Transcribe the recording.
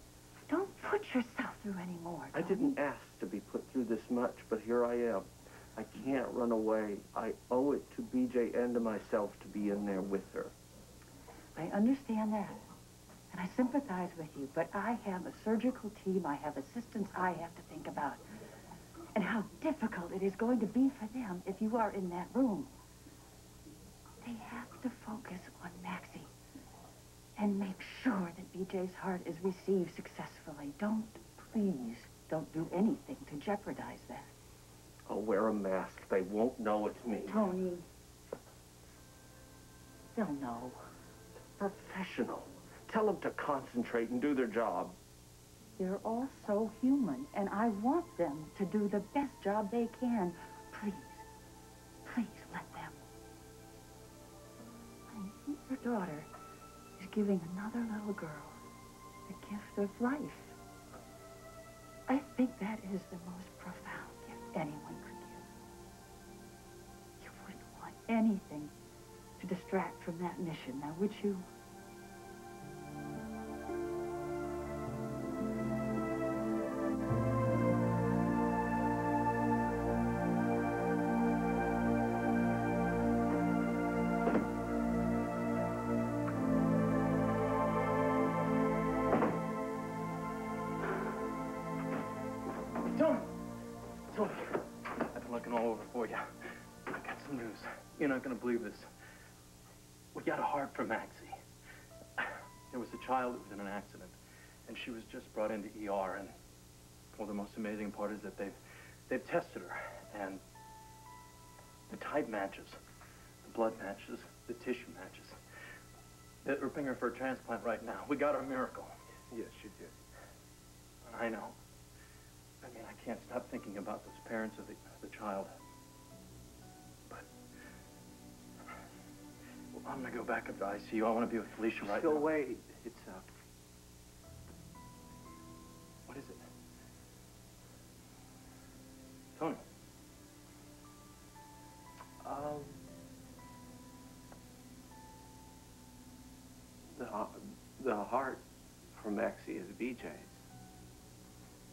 Don't put yourself through any more. I didn't ask to be put through this much, but here I am. I can't run away. I owe it to BJ and to myself to be in there with her. I understand that. And I sympathize with you, but I have a surgical team, I have assistants I have to think about. And how difficult it is going to be for them if you are in that room. They have to focus on Maxie and make sure that BJ's heart is received successfully. Don't, please, don't do anything to jeopardize that. I'll wear a mask. They won't know it's me. Tony, they'll know. Professional. Tell them to concentrate and do their job. They're all so human, and I want them to do the best job they can. Please, please let them. I think your daughter is giving another little girl the gift of life. I think that is the most profound gift anyone could give. You wouldn't want anything to distract from that mission, now would you? Tony, I've been looking all over for you. I got some news. You're not going to believe this. We got a heart for Maxie. There was a child that was in an accident, and she was just brought into ER, and well, the most amazing part is that they've, they've tested her, and the type matches, the blood matches, the tissue matches. They're bringing her for a transplant right now. We got our miracle. Yes, you did. I know. I can't stop thinking about those parents of the, the child. But well, I'm gonna go back up to ICU. I want to be with Felicia right Go now. wait. It's, uh, What is it? Tony. um... The, uh, the heart for Maxie is BJ's.